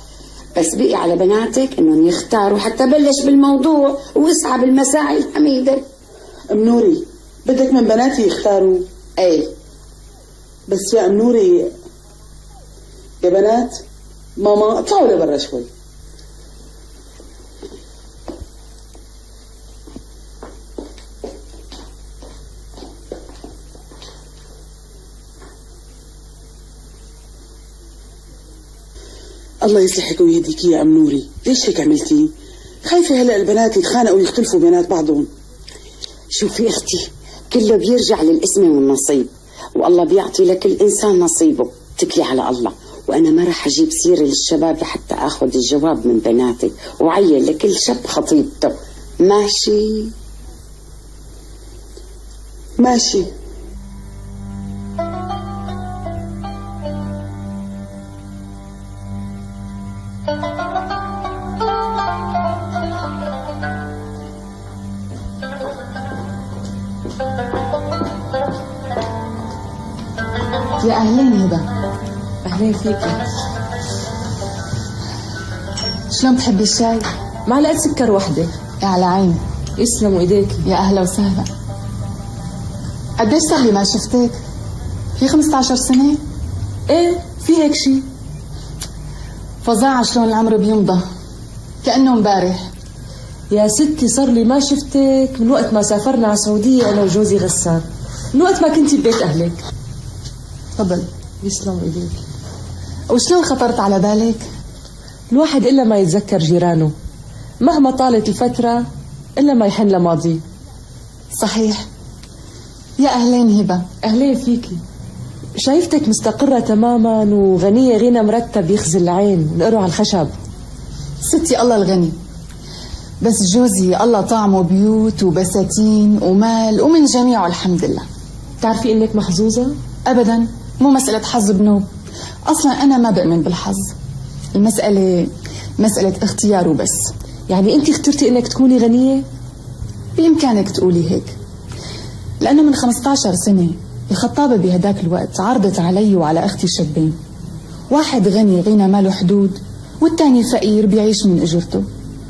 بس بقي على بناتك إنهم يختاروا حتى بلش بالموضوع واسعى بالمساعي. الحميده ام نوري بدك من بناتي يختاروا. إيه بس يا ام نوري يا بنات ماما اطلعوا لبرا شوي. الله يصلحك ويهديك يا أم نوري. ليش هيك عملتي؟ خايفة هلا البنات يتخانقوا ويختلفوا بينات بعضهم. شوفي أختي كله بيرجع للاسم والنصيب والله بيعطي لكل إنسان نصيبه. اتكلي على الله وأنا ما راح أجيب سيرة للشباب لحتى آخذ الجواب من بناتك وعين لكل شاب خطيبته. ماشي؟ ماشي. يا اهلين هبه أهلين فيكي شلون بتحبي الشاي؟ معلقة سكر وحدة. يا على عيني. يسلموا إيديكي يا أهلا وسهلا. قديش صار لي ما شفتك؟ في 15 سنة؟ إيه في هيك شي. فظاعة شلون العمر بيمضى. كأنه امبارح. يا ستي صار لي ما شفتك من وقت ما سافرنا على السعودية أنا وجوزي غسان. من وقت ما كنتي ببيت أهلك. تفضل يسلموا إيديكي وشلون خطرت على بالك؟ الواحد إلا ما يتذكر جيرانه مهما طالت الفترة إلا ما يحن لماضيه. صحيح. يا أهلين هبة أهلين فيكي. شايفتك مستقرة تماما وغنية غنى مرتب يخزي العين ونقروا على الخشب. ستي الله الغني. بس جوزي الله طعمه بيوت وبساتين ومال ومن جميعه الحمد لله. بتعرفي إنك محظوظة؟ أبدا. مو مسألة حظ بنوب أصلا أنا ما بؤمن بالحظ. المسألة مسألة اختيار وبس. يعني أنت اخترتي إنك تكوني غنية؟ بإمكانك تقولي هيك. لأنه من 15 سنة الخطابة بهداك الوقت عرضت علي وعلى أختي شابين. واحد غني غنى ما له حدود والتاني فقير بيعيش من أجرته.